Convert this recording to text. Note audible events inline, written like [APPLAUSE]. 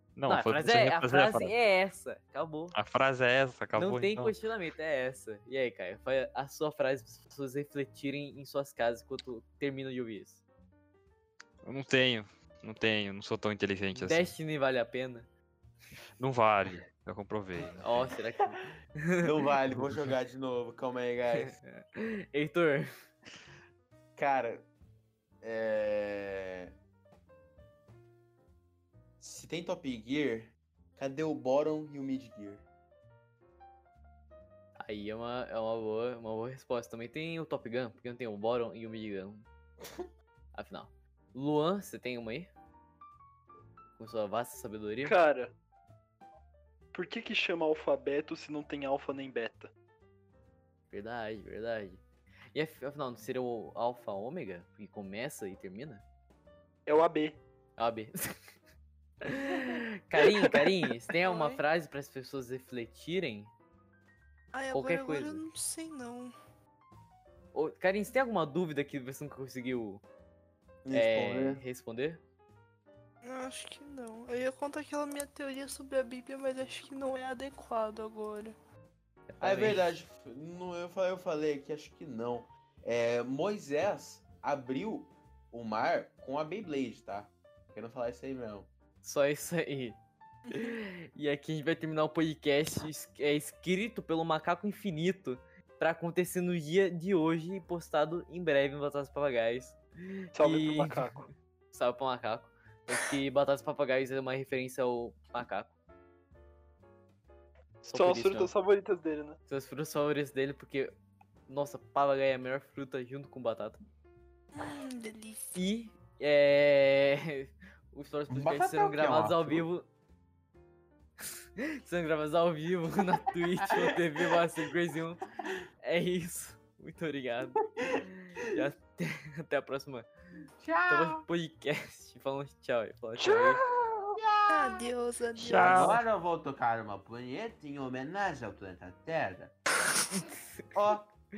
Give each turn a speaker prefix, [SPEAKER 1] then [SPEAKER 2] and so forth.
[SPEAKER 1] Não,
[SPEAKER 2] a
[SPEAKER 1] foi-
[SPEAKER 2] frase,
[SPEAKER 1] você
[SPEAKER 2] é, a
[SPEAKER 1] refazer a
[SPEAKER 2] frase
[SPEAKER 1] frase.
[SPEAKER 2] é essa. Acabou.
[SPEAKER 1] A frase é essa, acabou
[SPEAKER 2] não tem
[SPEAKER 1] então.
[SPEAKER 2] questionamento, é essa. E aí, Caio, faz a sua frase para as pessoas refletirem em suas casas enquanto terminam de ouvir isso.
[SPEAKER 1] Eu não tenho, não tenho, não sou tão inteligente assim.
[SPEAKER 2] Destiny vale a pena?
[SPEAKER 1] Não vale, eu comprovei.
[SPEAKER 2] Ó,
[SPEAKER 1] [LAUGHS]
[SPEAKER 2] será que.
[SPEAKER 3] Não vale, vou jogar de novo. Calma aí, guys.
[SPEAKER 2] Heitor,
[SPEAKER 3] Cara, é. Se tem Top Gear, cadê o Bottom e o Mid Gear?
[SPEAKER 2] aí é uma, é uma, boa, uma boa resposta. Também tem o Top Gun, porque não tem o Boron e o Mid
[SPEAKER 1] [LAUGHS]
[SPEAKER 2] Gun. Afinal. Luan, você tem uma aí? Com sua vasta sabedoria?
[SPEAKER 4] Cara, por que que chama alfabeto se não tem alfa nem beta?
[SPEAKER 2] Verdade, verdade. E af- afinal, não seria o Alpha Ômega? Que começa e termina?
[SPEAKER 4] É o AB.
[SPEAKER 2] Ah, B. Carim, Carim, você tem uma
[SPEAKER 5] Oi.
[SPEAKER 2] frase para as pessoas refletirem?
[SPEAKER 5] Ai,
[SPEAKER 2] Qualquer
[SPEAKER 5] agora, agora
[SPEAKER 2] coisa.
[SPEAKER 5] eu não sei não.
[SPEAKER 2] Ou, Carim, você tem alguma dúvida que você nunca conseguiu é,
[SPEAKER 3] Responder.
[SPEAKER 2] responder?
[SPEAKER 5] Eu acho que não. Eu ia contar aquela minha teoria sobre a Bíblia, mas acho que não é adequado agora.
[SPEAKER 3] Ah, é
[SPEAKER 2] Além-
[SPEAKER 3] verdade. Não, eu, falei, eu falei aqui, acho que não. É, Moisés abriu o mar com a Beyblade, tá? Querendo falar isso aí mesmo.
[SPEAKER 2] Só isso aí. E aqui a gente vai terminar o podcast es- é, escrito pelo Macaco Infinito para acontecer no dia de hoje e postado em breve no Batalhas Papagaios.
[SPEAKER 4] Salve
[SPEAKER 2] E-
[SPEAKER 4] pro macaco.
[SPEAKER 2] Salve pro macaco. Tanto que Batalhas Papagaios é uma referência ao macaco.
[SPEAKER 4] São
[SPEAKER 2] por
[SPEAKER 4] as
[SPEAKER 2] isso,
[SPEAKER 4] frutas favoritas dele, né?
[SPEAKER 2] São as frutas favoritas dele, porque, nossa, papagaio é a melhor fruta junto com batata.
[SPEAKER 5] Hum, delícia.
[SPEAKER 2] E é... [LAUGHS] os próximos podcasts
[SPEAKER 3] Batata é
[SPEAKER 2] serão
[SPEAKER 3] o quê? É uma
[SPEAKER 2] gravados ao
[SPEAKER 3] fruta?
[SPEAKER 2] vivo. [LAUGHS] serão gravados ao vivo [LAUGHS] na Twitch, ou TV Master Crazy 1. É isso. Muito obrigado. E até, [LAUGHS] até a próxima.
[SPEAKER 3] Então,
[SPEAKER 2] Tchau. Podcast. Falando tchau. aí, Falando tchau. aí.
[SPEAKER 5] Adeus, adeus.
[SPEAKER 1] Tchau.
[SPEAKER 3] Agora eu vou tocar uma punheta em homenagem ao planeta Terra. Ó.